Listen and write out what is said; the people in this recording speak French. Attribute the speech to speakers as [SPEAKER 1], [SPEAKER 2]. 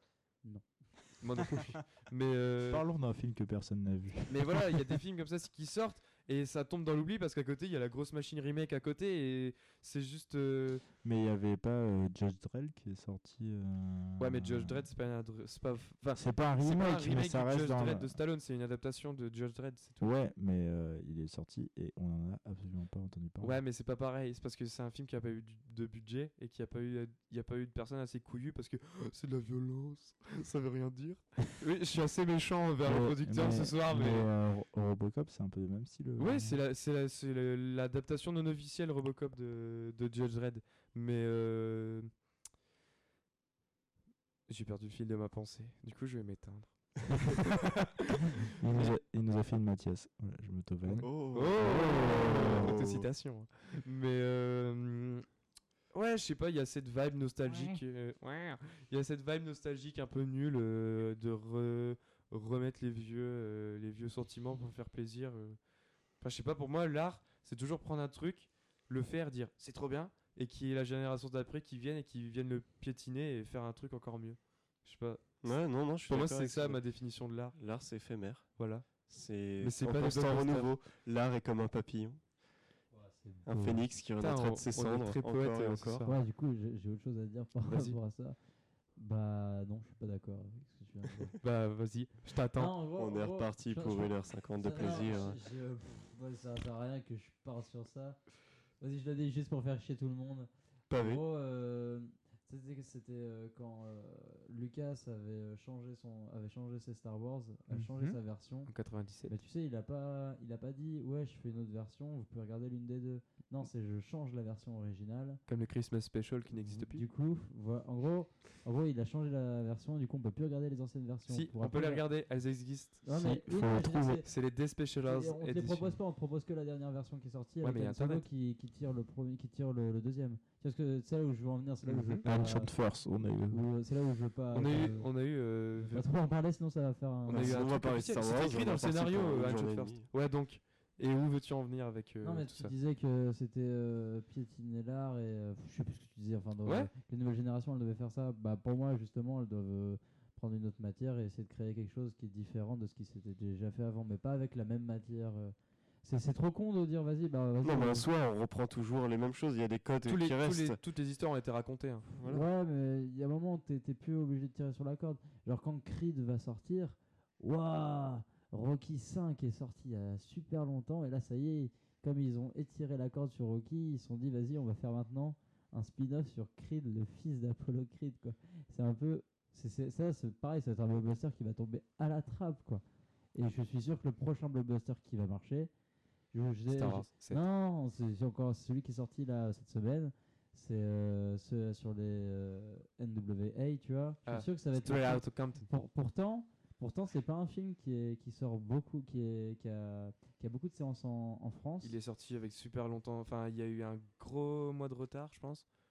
[SPEAKER 1] Non.
[SPEAKER 2] Moi non plus. Mais euh,
[SPEAKER 3] Parlons d'un film que personne n'a vu.
[SPEAKER 2] mais voilà, il y a des films comme ça qui sortent et ça tombe dans l'oubli parce qu'à côté il y a la grosse machine remake à côté et c'est juste. euh,
[SPEAKER 3] Mais il n'y avait pas euh, Judge Dredd qui est sorti. euh,
[SPEAKER 2] Ouais, mais Judge Dredd c'est pas c'est pas. Enfin,
[SPEAKER 3] C'est pas un remake,
[SPEAKER 2] pas un remake
[SPEAKER 3] mais ça reste
[SPEAKER 2] Judge
[SPEAKER 3] dans.
[SPEAKER 2] Dredd
[SPEAKER 3] le-
[SPEAKER 2] de Stallone, c'est une adaptation de Judge Dredd, c'est tout.
[SPEAKER 3] Ouais, mais euh, il est sorti et on en a absolument pas entendu parler.
[SPEAKER 2] Ouais, mais c'est pas pareil. C'est parce que c'est un film qui a pas eu de budget et qui a pas eu, il y a pas eu de personnes assez couillues parce que oh, c'est de la violence. Ça veut rien dire. oui, je suis assez méchant vers le
[SPEAKER 3] Mais-
[SPEAKER 2] producteur ce soir, mais.
[SPEAKER 3] Ro- Robocop, c'est un peu le même style. Euh,
[SPEAKER 2] Ouais, c'est la- c'est la- l'adaptation non officielle Robocop de, de Judge Dredd. Mais euh, j'ai perdu le fil de ma pensée. Du coup, je vais m'éteindre.
[SPEAKER 3] il, nous a, il nous a fait une Mathias. Voilà, je me tauvane.
[SPEAKER 4] oh,
[SPEAKER 2] Oh, Autocitation. Mais euh, ouais, je sais pas, il y a cette vibe nostalgique. euh, ouais, Il y a cette vibe nostalgique un peu nulle euh, de re- remettre les vieux, euh, les vieux sentiments pour faire plaisir. Enfin, je sais pas, pour moi, l'art, c'est toujours prendre un truc, le faire, dire c'est trop bien, et qui est la génération d'après qui viennent et qui viennent le piétiner et faire un truc encore mieux. Je sais pas.
[SPEAKER 4] ouais non non je suis
[SPEAKER 2] Pour moi, c'est ça ma définition de l'art.
[SPEAKER 4] l'art c'est éphémère
[SPEAKER 2] Voilà.
[SPEAKER 4] c'est
[SPEAKER 2] Mais c'est
[SPEAKER 4] en
[SPEAKER 2] pas
[SPEAKER 4] constant renouveau l'art est comme un papillon un phénix qui
[SPEAKER 2] Putain,
[SPEAKER 4] renaîtra
[SPEAKER 2] on-
[SPEAKER 4] de ses
[SPEAKER 2] est
[SPEAKER 4] cendres
[SPEAKER 2] très
[SPEAKER 4] encore
[SPEAKER 2] poète,
[SPEAKER 4] et encore
[SPEAKER 2] soir.
[SPEAKER 1] Ouais, du coup, j'ai autre chose à dire par rapport à ça. Bah non, je suis pas d'accord avec
[SPEAKER 2] Bah vas-y, je t'attends.
[SPEAKER 4] On est reparti
[SPEAKER 1] je-
[SPEAKER 4] pour
[SPEAKER 1] je-
[SPEAKER 4] 1h50 de
[SPEAKER 1] ça-
[SPEAKER 4] plaisir.
[SPEAKER 1] non, je- je- pff, ouais, ça sert à rien que je parte sur ça. Vas-y, je le dis juste pour faire chier tout le monde.
[SPEAKER 4] Pavé.
[SPEAKER 1] En gros, euh, c'était c'était euh, quand euh, Lucas avait euh, changé son avait changé ses Star Wars, a changé
[SPEAKER 2] Mhm.
[SPEAKER 1] sa version.
[SPEAKER 2] En 97.
[SPEAKER 1] Mais tu sais, il a pas il a pas dit ouais, je fais une autre version, vous pouvez regarder l'une des deux. Non, c'est je change la version originale.
[SPEAKER 2] Comme le Christmas Special qui n'existe plus.
[SPEAKER 1] Du coup, en gros, en gros, il a changé la version, du coup, on peut plus regarder les anciennes versions.
[SPEAKER 2] Si, on peut les
[SPEAKER 1] re-
[SPEAKER 2] regarder, elles existent.
[SPEAKER 1] Non,
[SPEAKER 3] Si,
[SPEAKER 1] mais
[SPEAKER 3] faut
[SPEAKER 1] oui, mais c'est-
[SPEAKER 2] les Despecialized
[SPEAKER 1] Et on te les propose pas, on te propose que la dernière version qui est sortie
[SPEAKER 2] Ouais,
[SPEAKER 1] avec
[SPEAKER 2] mais y a Internet.
[SPEAKER 1] qui, qui tire le premier, qui tire le, le deuxième. Parce que c'est là où je veux en venir, c'est là où je veux
[SPEAKER 2] Mhm.
[SPEAKER 1] pas.
[SPEAKER 3] Ancient First, on a eu.
[SPEAKER 1] où- C'est là où je veux pas.
[SPEAKER 2] On a eu,
[SPEAKER 1] euh,
[SPEAKER 2] on a eu, euh,
[SPEAKER 1] pas trop en parler, sinon ça va faire un.
[SPEAKER 2] on a eu
[SPEAKER 4] on va
[SPEAKER 2] truc
[SPEAKER 4] parler. Star Wars,
[SPEAKER 2] écrit
[SPEAKER 4] on
[SPEAKER 2] dans le scénario euh,
[SPEAKER 4] et
[SPEAKER 2] First. Ouais, donc. Et où veux-tu en venir avec euh,
[SPEAKER 1] non, mais
[SPEAKER 2] tout
[SPEAKER 1] tu
[SPEAKER 2] ça
[SPEAKER 1] disais que c'était euh, piétiner l'art et euh, je sais plus ce que tu disais. Enfin, dans-
[SPEAKER 2] Ouais.
[SPEAKER 1] les nouvelles générations, elles devaient faire ça. Bah, pour moi, justement, elles doivent euh, prendre une autre matière et essayer de créer quelque chose qui est différent de ce qui s'était déjà fait avant, mais pas avec la même matière. C'est c'est trop con de dire vas-y, bah vas-y.
[SPEAKER 4] Non, mais en soi, on reprend toujours les mêmes choses. Il y a des codes
[SPEAKER 2] Tous les,
[SPEAKER 4] qui
[SPEAKER 2] tous
[SPEAKER 4] restent.
[SPEAKER 2] les- Toutes les histoires ont été racontées. hein.
[SPEAKER 4] Voilà.
[SPEAKER 1] Ouais, mais il y a un moment où t'es t'es plus obligé de tirer sur la corde. Genre quand Creed va sortir, waouh, Rocky 5 est sorti il y a super longtemps et là ça y est, comme ils ont étiré la corde sur Rocky, ils se sont dit vas-y, on va faire maintenant un spin-off sur Creed, le fils d'Apollo Creed quoi. C'est un peu c'est c'est- ça c'est pareil, c'est un blockbuster qui va tomber à la trappe quoi. Et je suis sûr que le prochain blockbuster qui va marcher,
[SPEAKER 2] Star Wars 7.
[SPEAKER 1] non, c'est encore celui qui est sorti là cette semaine. C'est euh, ce- sur les euh, NWA, tu vois. Je suis
[SPEAKER 2] Ah,
[SPEAKER 1] sûr que ça va être. Marqué.
[SPEAKER 2] Outta Compton.
[SPEAKER 1] Pour- pourtant, pourtant, c'est pas un film qui, est, qui sort beaucoup, qui, est, qui, a, qui a beaucoup de séances en, en France.
[SPEAKER 2] Il est sorti avec super longtemps. Enfin, il y a eu un gros mois de retard, je pense.